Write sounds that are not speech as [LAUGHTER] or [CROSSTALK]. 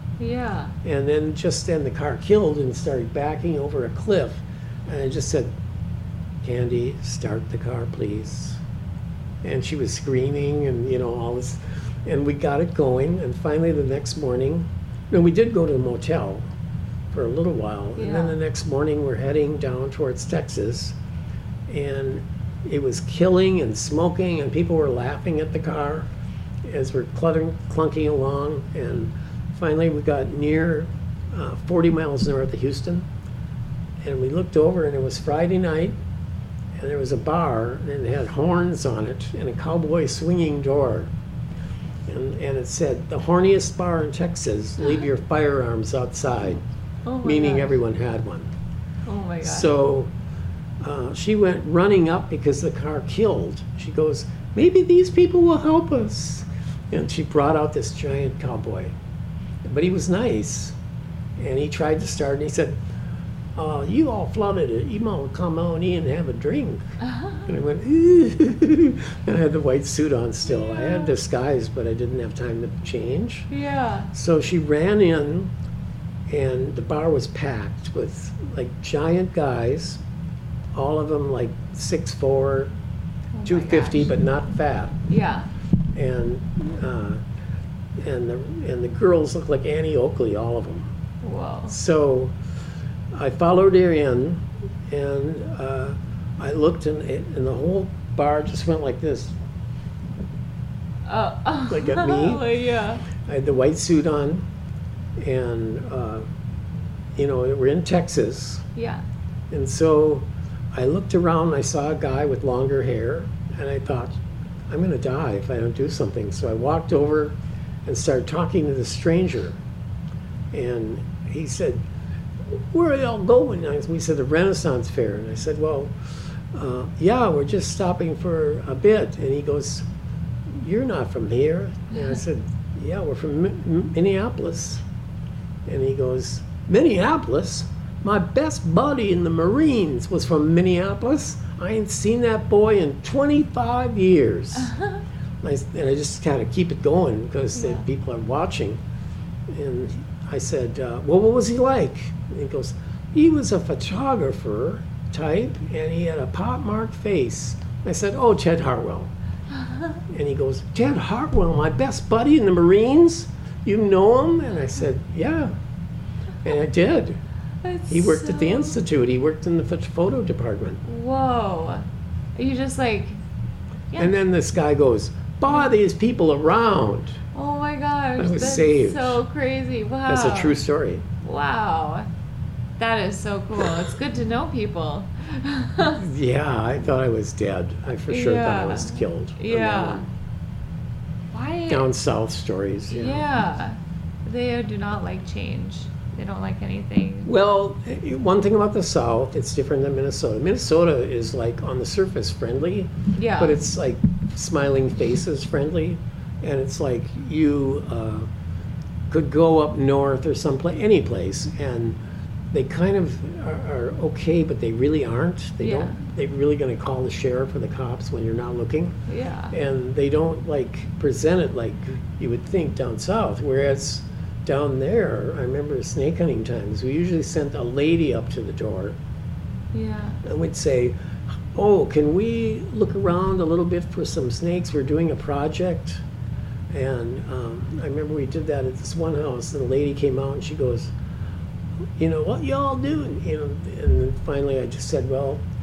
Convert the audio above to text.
Yeah. And then just then the car killed and started backing over a cliff. And I just said, Candy, start the car, please. And she was screaming and, you know, all this. And we got it going. And finally, the next morning, no, we did go to a motel for a little while. And Yeah. then the next morning, we're heading down towards Texas. And it was killing and smoking, and people were laughing at the car as we're cluttering, clunking along, and finally we got near uh, 40 miles north of Houston, and we looked over, and it was Friday night, and there was a bar, and it had horns on it, and a cowboy swinging door, and, and it said, "The horniest bar in Texas. Leave your firearms outside," Uh-huh. Oh my meaning gosh. everyone had one. Oh my god. So uh, she went running up because the car killed. She goes, Maybe these people will help us. And she brought out this giant cowboy. But he was nice. And he tried to start and he said, uh, You all flooded it. You might come on in and have a drink. And I went, [LAUGHS] and I had the white suit on still. I had disguise, but I didn't have time to change. [LAUGHS] yeah. So she ran in, and the bar was packed with like giant guys, all of them like 6'4, Oh my 250, gosh. but not fat. Yeah. And, uh, and, the, and the girls looked like Annie Oakley, all of them. Whoa. So I followed her in, and uh, I looked, and, and the whole bar just went like this. Oh. oh. Like at [LAUGHS] me? Like, yeah. I had the white suit on, and, uh, you know, we're in Texas. Yeah. And so I looked around and I saw a guy with longer hair, and I thought, I'm going to die if I don't do something. So I walked over and started talking to the stranger. And he said, Where are y'all going? And I- we said, The Renaissance Fair. And I said, Well, uh, yeah, we're just stopping for a bit. And he goes, You're not from here. And I said, Yeah, we're from Mi- Mi- Minneapolis. And he goes, Minneapolis? My best buddy in the Marines was from Minneapolis. I ain't seen that boy in 25 years. And I, s- and I just kind of keep it going because the Yeah. people are watching. And I said, uh, Well, what was he like? And he goes, He was a photographer type and he had a pot marked face. I said, Oh, Ted Hartwell. And he goes, Ted Hartwell, my best buddy in the Marines. You know him? And I said, Yeah. And I did. That's He worked at the so- institute. He worked in the phot- photo department. Whoa. Are you just like? Yeah. And then this guy goes, "Boy, these people around." oh my gosh. was that's saved. so crazy. Wow. That's a true story. Wow. That is so cool. It's good to know people. [LAUGHS] Oh, Yeah, I thought I was dead. I for sure thought I Yeah. was killed. on that yeah. one. Why? Down south stories. yeah. you know. They do not like change. They don't like anything. Well, eh, one thing about the South, it's different than Minnesota. Minnesota is like on the surface friendly, Yeah. but it's like smiling faces friendly, and it's like you uh, could go up north or someplace, any place, and they kind of are, are okay, but they really aren't. They Yeah. don't. They're really going to call the sheriff or the cops when you're not looking, yeah. and they don't like present it like you would think down south. Whereas down there, I remember snake hunting times, we usually sent a lady up to the door Yeah. and we'd say, "Oh, can we look around a little bit for some snakes? We're doing a project." And um, I remember we did that at this one house, and a lady came out and she goes, "You know what y'all doing?" You know, and then finally I just said, "Well,